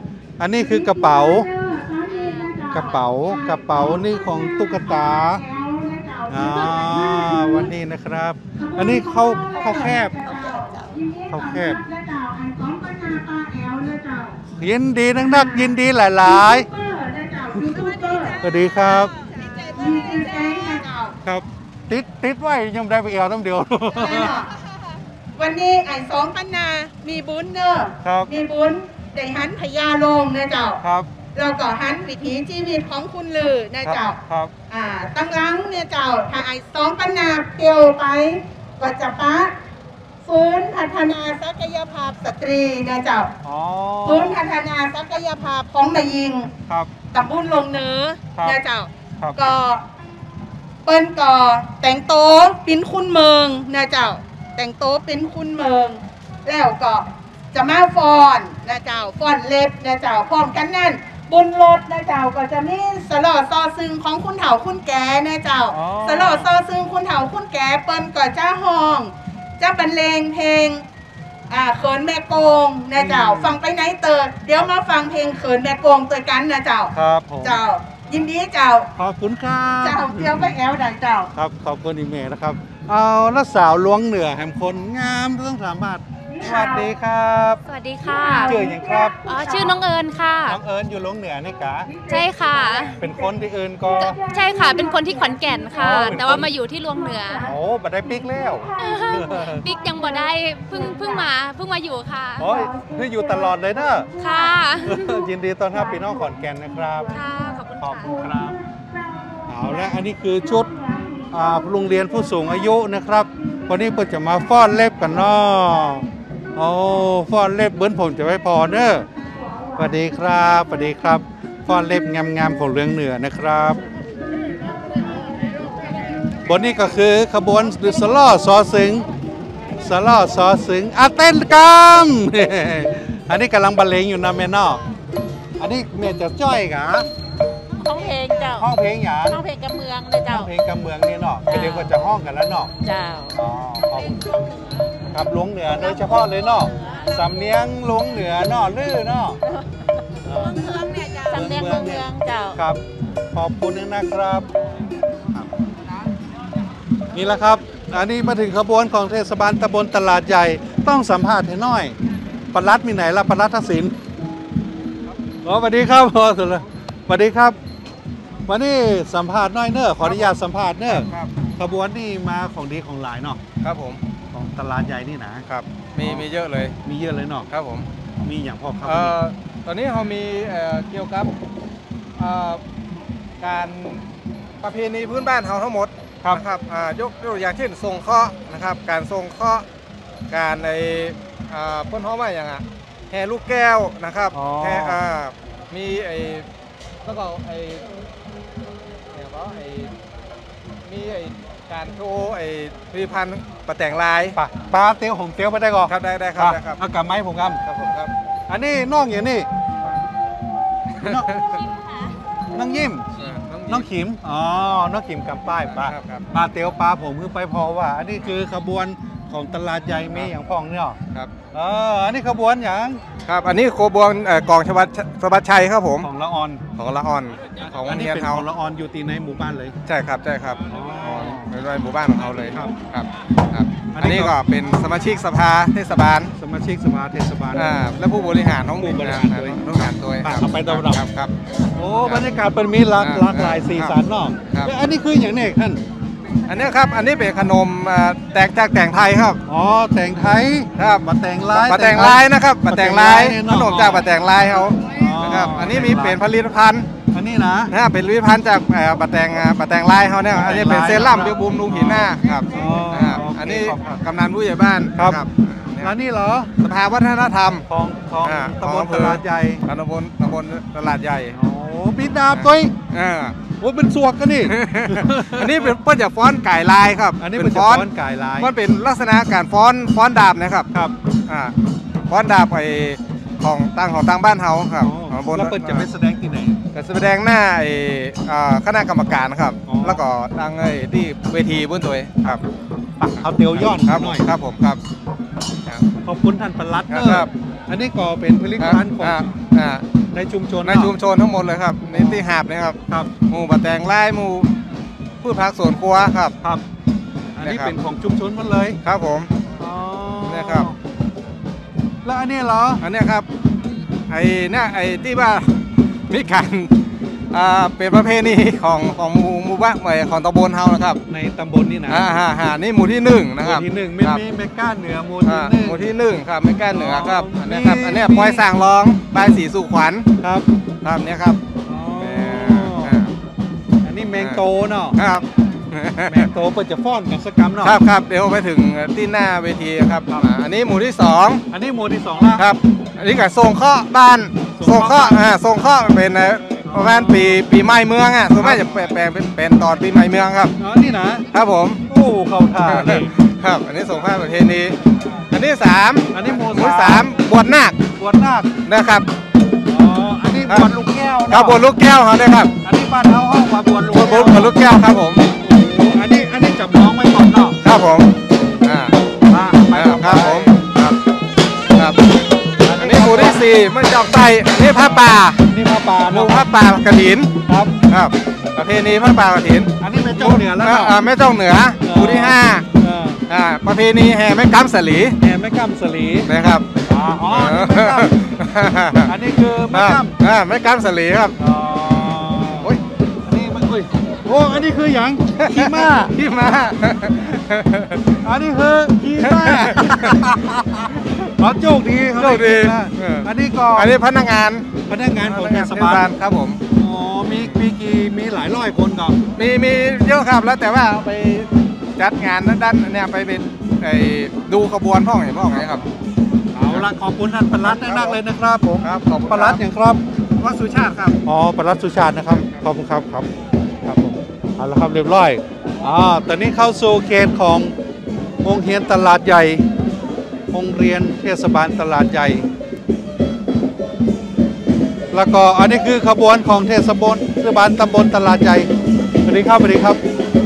อันนี้คือกระเป๋า กระเป๋ากระเป๋านี่ของตุ๊กตา อ่าวันนี้นะครับ อันนี้เข้าเข้าแคบเขาแคบยินดีนักนักๆยินดีหลายๆสวัสดีครับครับติดติดไว้ยังได้ไปเอวต้องเดียว วันนี้ไอ้สองพันนา มีบุญเนอะครับมีบุญได้หันพญาลงนะเจ้าครับ แล้วก็หันวิถีชีวิตของคุณลือนะครัเจ้าบครับอ่าตั้งหลังเนี่ยเจ้าถ้าไอ้สองพันนาเกี่ยวไป ก็จะปะฟื้นพัฒนาศักยภาพสตรีนะเจ้าอ๋อฟื้นพัฒนาศักยภาพของแม่ยิงครับตำบลลงเหนือครับนะเจ้าครับก็เปิ้นก็แต่งโตวเป็นคุณเมืองนะเจ้า แต่งโตวเป็นคุณเมือง แล้วก็จะมาฟอนนะเจ้าฟอนเล็บนะเจ้าพร้อมกันนั่น บนรถนะเจ้าก็จะมีสลอซอซึงของคุณเฒ่าคุณแก่นะเจ้าอ๋อ สลอซอซึงคุณเฒ่าคุณแก่เปิ้นก็จะห้องจะบรรเลงเพลงอ่าเขินแม่โกงนะเจ้าฟังไปไหนเติร์ดเดี๋ยวมาฟังเพลงเขินแม่โกงตัวกันนะเจ้า ครับผมเจ้า ยินดีเจ้า ขอบคุณครับเจ้าเที่ยวไปแอลได้เจ้า ครับขอบคุณอีเมลนะครับ เอาแล้วสาวล้วงเหนือแหมคนงามต้องสามารถ สวัสดีครับ สวัสดีค่ะชื่ออย่างครับอ๋อชื่อน้องเอิญค่ะน้องเอิญอยู่ล้วงเหนือนี่กะใช่ค่ะ เป็นคนที่เอิญก็ใช่ค่ะเป็นคนที่ขอนแก่นค่ะอ๋อเป็นคนแต่ว่ามาอยู่ที่ลวงเหนือโอ้บัดได้ปิกแล้วบิ๊กยังบ่ได้เพิ่งเพิ่งมาเพิ่งมาอยู่ค่ะโอ้ยนี่อยู่ตลอดเลยเนอะค่ะ ยินดีต้อนรับพี่น้องขอนแก่นนะครับค่ะขอบคุณขอบคุณค่ะครับเอาละอันนี้คือชุดอ่าโรงเรียนผู้สูงอายุนะครับ วันนี้เปิดจะมาฟ้อนเล็บกันเนาะ โอ้ฟ้อนเล็บเบิ้นผมจะไว้พอเนอะสวัสดีครับสวัสดีครับฟ้อนเล็บงามๆของเรืองเหนือนะครับบนนี้ก็คือขบวนสล่อซอสึงสล่อซอสึงอาเต้นกรรมอันนี้กำลังบรรเลงอยู่นะแม่เนออันนี้เมียจะจ้อยกะห้องเพลงเจ้าห้องเพลงหยางห้องเพลงกับเมืองเลยเจ้าห้องเพลงกำเมืองนี่เนาะก็เดี๋ยวก็จะห้องกันแล้วเนาะเจ้าอ๋อขอบคุณ ครับหลวงเหนือโดยเฉพาะเลยเนาะสำเนียงหลวงเหนือเนาะลื้อเนาะเออสำเนียงเมืองเมืองเจ้าครับ ขอบคุณนะครับครับ นี่แหละครับ อันนี้มาถึงขบวนของเทศบาลตำบลตลาดใหญ่ต้องสัมภาษณ์ให้หน่อยปลัดมีไหนล่ะปลัดทักษิณอ๋อสวัสดีครับพอสุดเลยสวัสดีครับ วันนี้สัมภาษณ์หน้อยเนอะขออนุญาตสัมภาษณ์เนอะครับขบวนนี่มาของดีของหลายเนาะครับผมของ ตลาดใหญ่นี่นะครับ มีมีเยอะเลย มีเยอะเลยเนาะครับผม มีอย่างพ่อครับเอ่อตอนนี้เรามีเอ่อเกี่ยวกับเอ่อการประเพณีพื้นบ้านเราทั้งหมดนะครับอ่ายกตัวอย่างเช่นทรงเคราะห์นะครับ การทรงเคราะห์การในอ่าเพ่นฮ้องว่าอย่างอะแห่ลูกแก้วนะครับอ๋อ แห่อ่ามีไอ้แล้วก็ไอ้ การโชว์ไอ้ผลิตภัณฑ์ประแต่งลายปลาปลาเตียวผมเตียวไปได้ก่อนครับได้ได้ครับได้ครับเอากลับไม้ผมครับ ครับผมครับ อันนี้น้องอย่างนี้น้องน้องยิ้ม น้องขิม อ๋อ น้องขิมกับป้ายปลาครับครับ ปลาเตียวปลาผมคือไปพอว่า อันนี้คือขบวนของตลาดใหญ่มีอย่างพองเนี่ยครับ เออ อันนี้ขบวนอย่างครับ อันนี้โคบวงเอ่อกองชวัดสวัสดิ์ชัยครับผม ของละออน ของละอ่อน ของอันนี้เนียนเป็นเฮาของละออนอยู่ตีในหมู่บ้านเลย ใช่ครับใช่ครับ อ๋อ อ๋อเป็นในหมู่บ้านของเขาเลยครับครับครับอันนี้อันนี้ก็เป็นสมาชิกสภาเทศบาล สมาชิกสภาเทศบาล อ่า และผู้บริหารท้องผู้บริหารนะด้วยผู้บริหารตัวปากครับเอาไปตามระดับครับครับ โอ้บรรยากาศเป็นมีหลากอ่าหลากหลายสีสันเนาะครับแล้วอันนี้คืออย่างนี้ท่านอันนี้ครับ อันนี้เป็นขนมอ่าแตกจากแต่งไทยครับ อ๋อ แต่งไทย ครับมาแต่งลายปะแต่งลายนะครับปะแต่งลายเนี่ยขเนาะนมจากปะแต่งลายเขาอ๋อนะครับ อันนี้มีเป็นผลิตภัณฑ์อั นนี้นะนะเป็นผลิตภัณฑ์จากเอ่อปะแต่งอ่าปะแต่งลายเขาเนี่ยอันนี้เป็นเซรั่มเดียวบูมลุงหินหน้าครับอ๋อนะครับโอเคอันนี้ขอบคุณกำนันผู้ใหญ่บ้านครับนะเนี่ยแล้วนี่เหรอสภาวัฒนธรรมของของอ่าตำบลของอำเภตอลาดใหญ่ตำบลตำบลตลาดใหญ่โอ้มีดาบตัวเองอ่าโอ้เป็นสวกกันนี่ อันนี้เป็นเปิ้นจะฟ้อนไก่ลายครับ อันนี้เป็นจะฟ้อนไก่ลาย มันเป็นลักษณะการฟ้อนฟ้อนดาบนะครับ ครับ อ่า ฟ้อนดาบไอของตั้งของตั้งบ้านเฮาครับอ๋อของแล้วเปิดจะไปแสดงที่ไหน แต่แสดงหน้าไออ่าคณะกรรมการครับ อ๋อ แล้วก็ตั้งไอ้ที่เวทีบนตัวเองครับปะเอาเตียวย้อนครับหน่อยครับผมครับครับขอบคุณท่านปลัดเนครับ อันนี้ก็เป็นผลิตภัณฑ์ของอ่าอ่าในชุมชนในชุมชนทั้งหมดเลยครับในที่หาบเนะครับ ครับหมู่ปะแตงไร่หมู่พืชผักสวนครัวครับ ครับ อันนี้นะครับ เป็นของชุมชนหมันเลยครับผม อ๋อเนี่ยครับ แล้วอันนี้เหรออันเนี้ยครับไอ้เนี่ยไอ้ที่ว่า มีการอ่าเป็นประเพณีของของหมู่หมู่บ้านเอ่อของตำบลเฮานะครับในตำบลนี่นะอ่าฮะฮะนี่หมู่ที่หนึ่งหนะครับมู่ที่หนึ่งไม่ครับมีเมกาเหนือหมู่อ่าที่หนึ่ง หมู่ที่หนึ่งครับไม่แก้เหนือครับอ๋ออัอันเนี้ยครับมี อันเนี้ยมีปอยสร้างร้องบายสีสุขวัญครับครับเนี่ยครับอ๋อเอ่ออ่าอันนี้แมงโตเนาะครับแมงโตเปิดจะฟ้อนกับสกรรมเนาะครับครับเดี๋ยวไปถึงที่หน้าเวทีครับอ่าอันนี้หมู่ที่สองอันนี้หมู่ที่สองละครับอันนี้กับทรงข้อบ้าน ททรรงงเคราะข้อห์อ่าทรงข้อเป็นเอ่อประมาณปีปีใหม่เมืองอะส่วนมากจะแปลงแปลงเป็นเป็นตอนปีใหม่เมืองครับอ๋อนี่นะครับผมโอ้เข้าท่าเลยครับอันนี้ส่งข้าประเทศนี้อันที่สามอันนี้หมู่หมู่ที่สาสามมบวชนาคบวชนาคนะครับอ๋ออันนี้บวชลูกแก้วเนาะครับบวชลูกแก้วเขาเนี่ยครับอันนี้บ้านเฮาห้องว่าบวชลูกบวชแก้วบวชลูกแก้วครับผม นนี้ผ้าป่านี่พระป่าหมู่เนาะผ้าป่ากระถินครับครับประเพณีผ้าป่ากระถินอันนี้เป็นเจ้าเหนือแล้วเนาะอ่าแม่จ้องเหนือหมู่ที่ห้าเอออ่าประเพณีแห่แม่กำสลีแหม่แม่กำสลีนะครับอ๋ออ๋ออันนี้แม่กำอันนี้คือแม่กำอ่าแม่กำสลีครับ โอ้อันนี้คือหยังขี้ม้าที่มาอันนี้คือขี้ม้าอ๋อโชคดีเขาโชคดีไขี้ม้าเอออัอันนี้ก็อันนี้พนักงานพนักงานของเทศเทศบาบาลลครับผมอ๋อมีมีกี่มีหลายร้อยคนก่อนมีมีเยอะครับแล้วแต่ว่าเอาไปจัดงานด้านเนี่ยไปเป็นไอ้ดูขบวนพ่อเห็นพ่อไงครับเอาละขอบคุณท่านประหลัดนักๆเลยนะครับผมครับขอบคุณประหลัดอย่างครับวัดสุชาติครับอ๋อประหลัดสุชาตินะครับขอบคุณครับครับครับผม เอาละครับเรียบร้อยอ่าตอนนี้เข้าสู่เขตของโรงเรียนตลาดใหญ่โรงเรียนเทศบาลตลาดใหญ่ แล้วก็อันนี้คือขบวนของเทศบาลเทศบาลตำบลตลาดใหญ่สวัสดีครับสวัสดีครับ